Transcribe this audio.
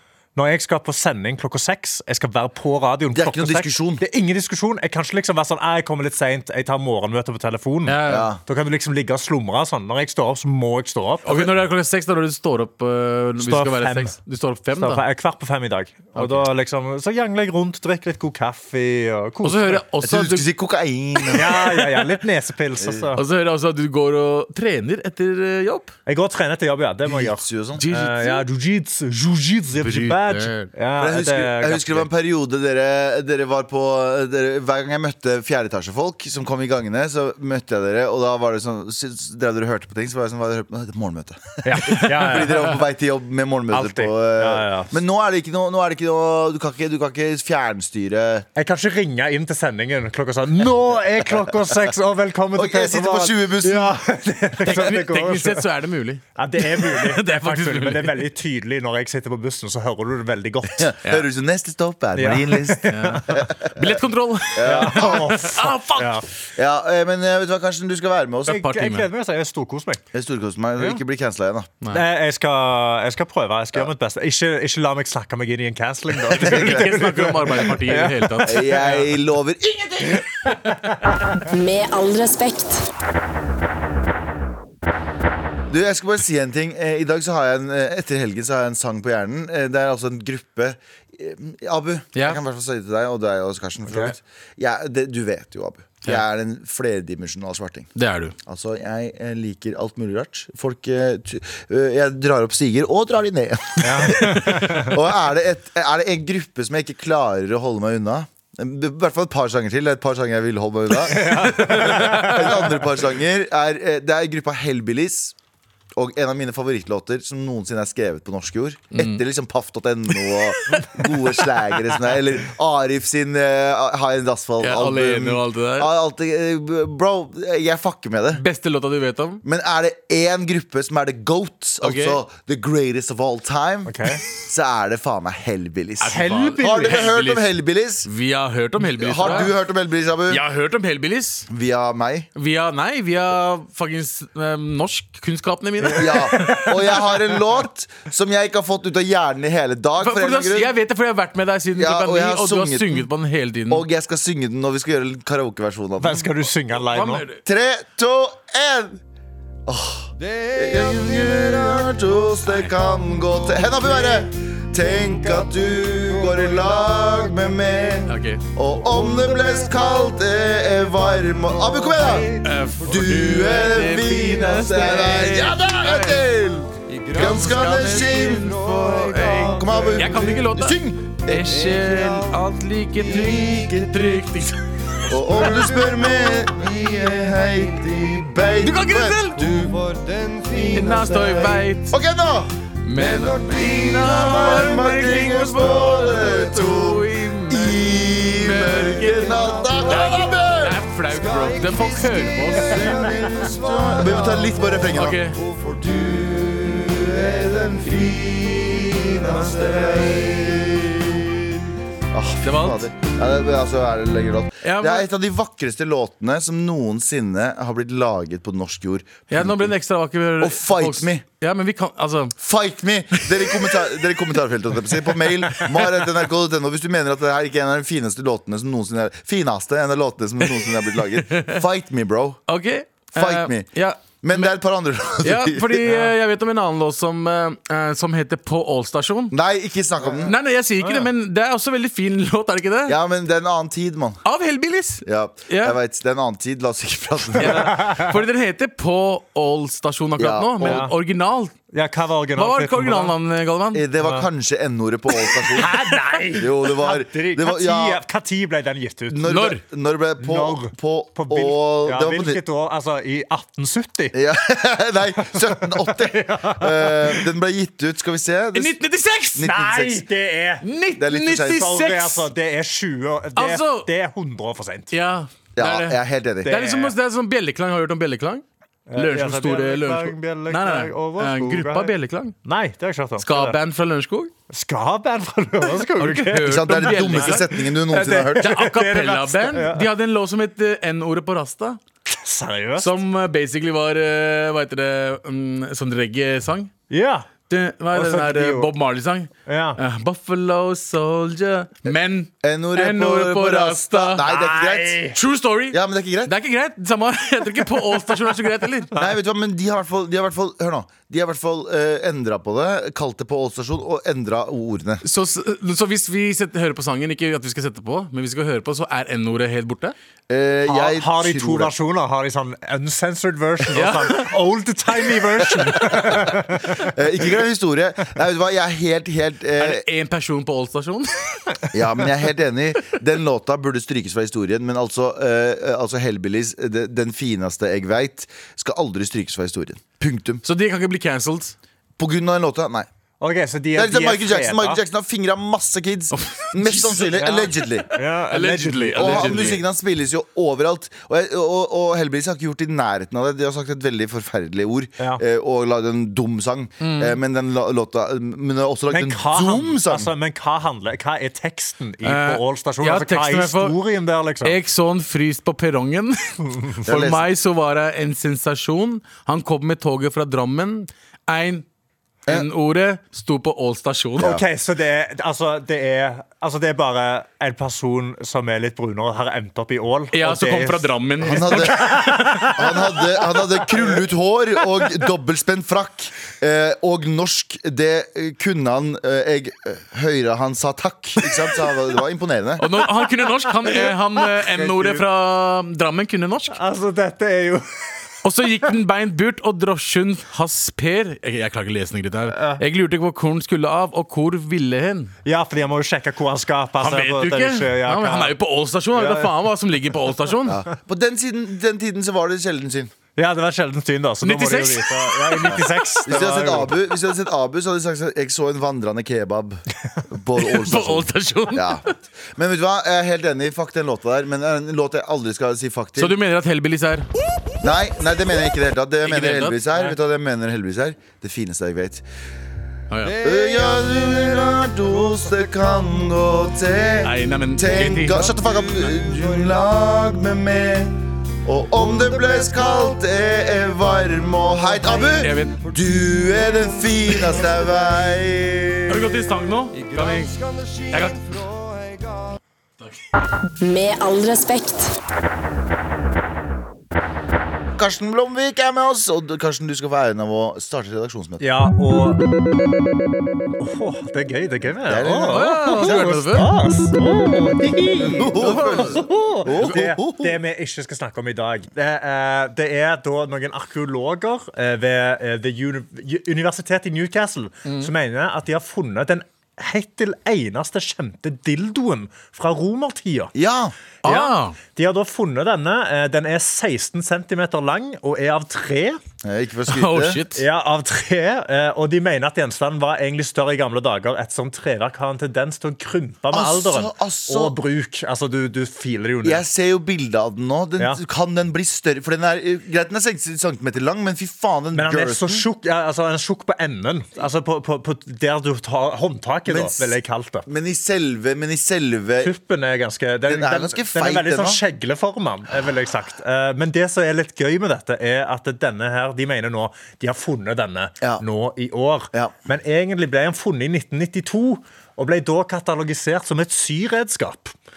Når jeg skal på sending klokka seks, jeg skal være på radioen Det er ikke klokka noen seks. diskusjon. Det er ingen diskusjon. Jeg kan ikke liksom være sånn «Nei, Jeg kommer litt seint, jeg tar morgenmøte på telefonen. ja, ja. Ja. Da kan du liksom ligge og slumre sånn. Når jeg står opp, så må jeg stå opp. Ok, Når det er klokka seks, da når du står opp øh, når vi Står skal være fem. seks. Du står opp fem, Så da? jeg er kvart på fem i dag. Og da liksom, Så jangler jeg rundt, drikker litt god kaffe Og og så koser hører jeg Jeg også trodde at du du, skulle si kokain. Ja, ja, ja, litt nesepils og så og så hører jeg også at du går og trener etter øh, jobb. Jeg går og trener etter jobb, ja, det må jeg Jiu-jitsu og gjøre sånn. Jiu-jitsu. Eh, ja, Jiu-jitsu, jiu-jitsu, jeg får ikke badge. ja, Jeg husker, er jeg husker det var en periode dere, dere var på dere, Hver gang jeg møtte fjerdeetasjefolk som kom i gangene, så møtte jeg dere, og da var det sånn s- Drev dere og hørte på ting, så var det sånn hva dere hørte på? Det er Morgenmøte. ja, ja, Fordi ja. dere var på vei til jobb med morgenmøte Alltid. på eh, Ja, ja. Men nå er det ikke noe, nå er det ikke ikke, noe, du kan ikke, du kan ikke fjernstyre Jeg kan ikke ringe inn til sendingen klokka sånn Nå er klokka seks, og velkommen Ok, jeg til sitter på Petermann. 20-bussen. Ja, det, er liksom- det går jo Teknisk ikke. sett så er det mulig. Ja, det er mulig. Det er faktisk Faktisk, Men mulig. det er veldig tydelig når jeg sitter på bussen, så hører du det veldig godt. Ja. Hører du så neste stopp er Ja. Marienlyst. Billettkontroll! Åh, ah, fuck! Ja. Ja, eh, men eh, vet du hva, Karsten, du skal være med oss. Jeg, par timer. jeg gleder meg, så jeg storkoser meg. Jeg storkoser meg. Ikke bli cancela igjen, da. Nei. Jeg, jeg, skal, jeg skal prøve. Jeg skal gjøre mitt beste. Ikke, ikke la meg snakke meg inn i en canceling. Da. Ikke snakke om Arbeiderpartiet i det hele tatt. Jeg lover ingenting! Med all respekt. Du, jeg skal bare si en ting. Eh, I dag så har jeg en, eh, Etter helgen så har jeg en sang på hjernen. Eh, Det er altså en gruppe eh, Abu, Ja. jeg kan i hvert fall si det til deg og deg også, Karsten. For så Ok. vidt. Jeg- det, du vet jo, Abu. Jeg er en flerdimensjonal svarting. Det er du. Altså, jeg eh, liker alt mulig rart. Folk eh, t eh, Jeg drar opp stiger, og drar de ned igjen. og er det, et, er det en gruppe som jeg ikke klarer å holde meg unna? I hvert fall et par sanger til. Et par sanger jeg vil holde meg unna. Et andre par sanger er, eh, Det er gruppa Hellbillies. Og en av mine favorittlåter som noensinne er skrevet på norsk jord. Mm. Etter liksom paff.no og gode slagere. sånn der, Eller Arif sin uh, High End Ja, Asphalt-album. alene og alt det der. Ja, alt det- eh, bro, jeg fucker med det. Beste låta du vet om? Men er det én gruppe som er the goat, Ok. altså the greatest of all time, Ok. så er det faen meg Hellbillies. Hellbillies. Har dere hørt om Hellbillies? Vi har hørt om Hellbillies. Har tror du jeg. hørt om Hellbillies, Abu? Jeg har hørt om Hellbillies. Via meg? Via, nei, via faktisk eh, norskkunnskapene mine. Ja. Og jeg har en låt som jeg ikke har fått ut av hjernen i hele dag. For, For en eller for du har, annen jeg grunn vet det, for jeg har vært med deg siden Ja, og klokka jeg ni, har og du har sunget den. sunget på den hele tiden. Og jeg skal synge den når vi skal gjøre en karaokeversjon av Men den. Skal du synge den live Hva nå? mener du? Tre, to, én! Angels, det kan gå til Hen opp i været! Tenk at du går i lag med meg. Ok. Og om det ble kaldt, det er varm og Abu, kom igjen, da! Du er det fineste jeg vet. Ja da, en til! Granskende skinn for eng Kom, Abu. Jeg kan ikke låta. Syng! Ikke alt like trygt, trygt liksom. Og om du spør meg, vi er heit i beit. Du kan ikke det selv! Du- Inna står veit, Ok, nå! men Dina varme kring oss både to i mørke natta. Der, Det Abu! er flaut, bro. Den folk hører på oss. Vi må ta litt på refrenget, da. Ok. For du er den fineste Det var alt. Ah, Ja, det, altså, er det, lenger låt. Ja, men- det er et av de vakreste låtene som noensinne har blitt laget på norsk jord. Ja, nå ble den ekstra vakker. Og fight Folks- me. Ja, men vi kan, altså Fight me! Dere i kommentar, dere i kommentarfeltet holdt jeg på å si, på mail. mar.nrk.no Hvis du mener at det her ikke er en av de fineste låtene som noensinne er Fineste en av låtene som noensinne er blitt laget. Fight me, bro. OK. Fight Eh, me. Ja, Men, det er et par andre låter. ja fordi eh, jeg vet om en annen låt som, eh, eh, som heter På Allstasjon. Nei, ikke snakk om den. Nei, nei, jeg sier ikke det, men det er også veldig fin låt, er det ikke det? Ja, men det er en annen tid, mann. Av Hellbillies. Ja, Ja. jeg vet, det er en annen tid. La oss ikke prate om det. Fordi den heter På Allstasjon Ja, akkurat nå, men og- original. Ja, hva var Hva var originaltitlen? originalnavnet, Galvan? Eh, Det var kanskje N-ordet på Ål stasjon. Nei! Jo, det var, det var ja, Når ble den gitt ut? Når ble, når ble på, Når? på, På hvil, Ål ja, Det var på hvilket år? Altså, i 1870? ja, Nei, 1780. Eh, den ble gitt ut, skal vi se. I Det, 1996! Nitt- Nei, 1996. det er Det er litt for sent. Sorry, 1996! altså, det er 20 år det, Altså- det er 100 år for seint. Ja, det ja, er jeg det. er helt enig. Det er liksom det er sånn Bjelleklang. Har du hørt om Bjelleklang? Lørenskog Eh, ja, store Bjelleklang, Lørenskog Bjelleklang Nei, nei, nei. over Eh, skog. Gruppa Bjelleklang. Nei, det har jeg ikke hørt om. Ska-band fra Lørenskog. Skaband fra Lørenskog? Har du ikke ok. hørt Ikke sant? Det er om den dummeste Bjelleklang? setningen du noensinne har Det hørt. er a cappella-band. De hadde en låt som het eh, N-ordet på rasta. Seriøst? Som eh, basically var eh, Hva heter det mm, Sånn reggae-sang. Ja. Det- Hva Og er det så den der de eh, jo- Bob Marley-sang? sånn ja. Eh, Buffalo Soldier Men N-ordet N-ordet på rasta. Nei, det er ikke greit. Nei. True story! Ja, men det er ikke greit. Det er ikke greit. Samme heter ikke på All Stasjon er så greit heller. Nei, vet du hva, men de har i hvert fall- de har i hvert fall Hør nå. De har i hvert fall uh, endra på det, kalt det på Ål stasjon og endra ordene. Så, så så hvis vi setter, hører på sangen, ikke at vi skal sette på, men vi skal høre på, så er N-ordet helt borte? Eh, Har, jeg har de to tror det. versjoner? Har de sånn uncensored version og sånn old-timey version? Eh, ikke glem historie. Nei, vet du hva, jeg er helt, helt eh, Er det én person på All Stasjon? Ja, men jeg er helt enig. Den låta burde strykes fra historien. Men altså, eh, altså Hellbillies, det, den fineste jeg veit, skal aldri strykes fra historien. Punktum. Så de kan ikke bli cancelled. På grunn av den låta? Nei. Ok, så de Det er, er liksom de er Michael Jackson freda. Michael Jackson har fingra masse kids. Mest sannsynlig. Ja. Allegedly. Ja, allegedly. Allegedly. Og han, Allegedly. musikken hans spilles jo overalt. Og, jeg- og, og heldigvis har ikke gjort det i nærheten av det. De har sagt et veldig forferdelig ord Ja. eh, og lagd en dum sang. Eh, men den la- låta Men de har også lagd Men en hva, han, dum sang. altså, men hva handler Hva er teksten i, Eh, på Ål stasjon? ja, altså, hva teksten er er for- historien der, liksom? Jeg så han fryst på perrongen. For leser- meg så var det en sensasjon. Han kom med toget fra Drammen. Ein N-ordet sto på Ål stasjon. Ok, så det er, altså, det er Altså, det er bare en person som er litt brunere og har endt opp i Ål. Ja, og som det kom er- fra Drammen. Han hadde, han, hadde, han hadde krullet hår og dobbeltspent frakk. Eh, og norsk, det eh, kunne han eh, Jeg eh, høyre han sa takk. Ikke sant? Så han, var- det var imponerende. Og nå, han kunne norsk. Han, eh, han eh, N-ordet fra Drammen kunne norsk. Altså, dette er jo Og så gikk den beint burt, og drosjen hans Per Jeg, jeg klarer ikke lesning litt her. Jeg lurte ikke hvor hvor han skulle av, og hvor ville hen. Ja, fordi jeg må jo sjekke altså, hvor han skal passe Han vet på jo at det ikke. ja, Han, hva- han er jo på Ål stasjon. Han vet da faen hva som ligger på Ål stasjon. På den, siden, den tiden så var det sjelden syn. ja, det var sjelden syn, da. Så 96. Da må du jo vite. Ja, i 96. Hvis de hadde det sett var jo- Abu, hvis de hadde sett Abu så hadde de sagt at jeg så en vandrende kebab. På Ål På Ål stasjon. stasjon. Ja. Men vet du hva, jeg er helt enig. Fuck den låta der. Men det er en låt jeg aldri skal si fuck til. Så du mener at Hellbillies er Nei, nei, det mener jeg ikke i det hele tatt. Det jeg Ikke i det mener hele Elvis tatt? her. Vet du hva det jeg mener Elvis her? Det fineste jeg vet. Å, ja. Ja, du vil ha dos, det kan gå til. Nei, nei, men Tenk da, Shut the fuck up. Du Lag med meg. Og om det ble kaldt, jeg er varm og heit. Abu, Jeg vet. du er den fineste jeg Har du veit. gått i stang nå? Kan vi... Jeg kan... Med all respekt. Karsten Blomvik er med oss. Og du- Karsten, du skal få æren av å starte redaksjonsmøtet. Ja, og Åh, Det er gøy. Det er gøy med Det er det. det. Åh, Å, ja, har du hørt om det før? stas. Åh, hihi. Oh, det, det vi ikke skal snakke om i dag, det, er- det er da noen arkeologer eh, ved eh, The Uni Universitetet i Newcastle som mener at de har funnet den hittil eneste kjente dildoen fra romertida. Ja. Ah. De har da funnet denne. Eh, Den er 16 cm lang og er av tre. Eh, Ikke for å Oh, skryte. shit. Ja, av tre. eh, Og de mener at gjenstanden var egentlig større i gamle dager, ettersom treverk har en tendens til å krympe med Altså, alderen altså. og bruk. Altså, du, du filer det jo ned. Jeg ser jo bildet av den nå. Den, Ja. Kan den bli større? For den er eh, greit, den er 60 cm lang, men fy faen, den Men han er så girthen- tjukk ja, altså, han er tjukk på enden. Altså på, på, på der du tar håndtaket, da, Men s- ville jeg kalt det. Men i selve, men i selve Tuppen er ganske Den, Den er ganske den feit, er veldig den sånn da. skjegleformet, eh, ville jeg sagt. Eh, Men det som er litt gøy med dette, er at denne her De mener nå de har funnet denne Ja. nå i år. Ja. Men egentlig ble han funnet i 1992, og ble da katalogisert som et syredskap.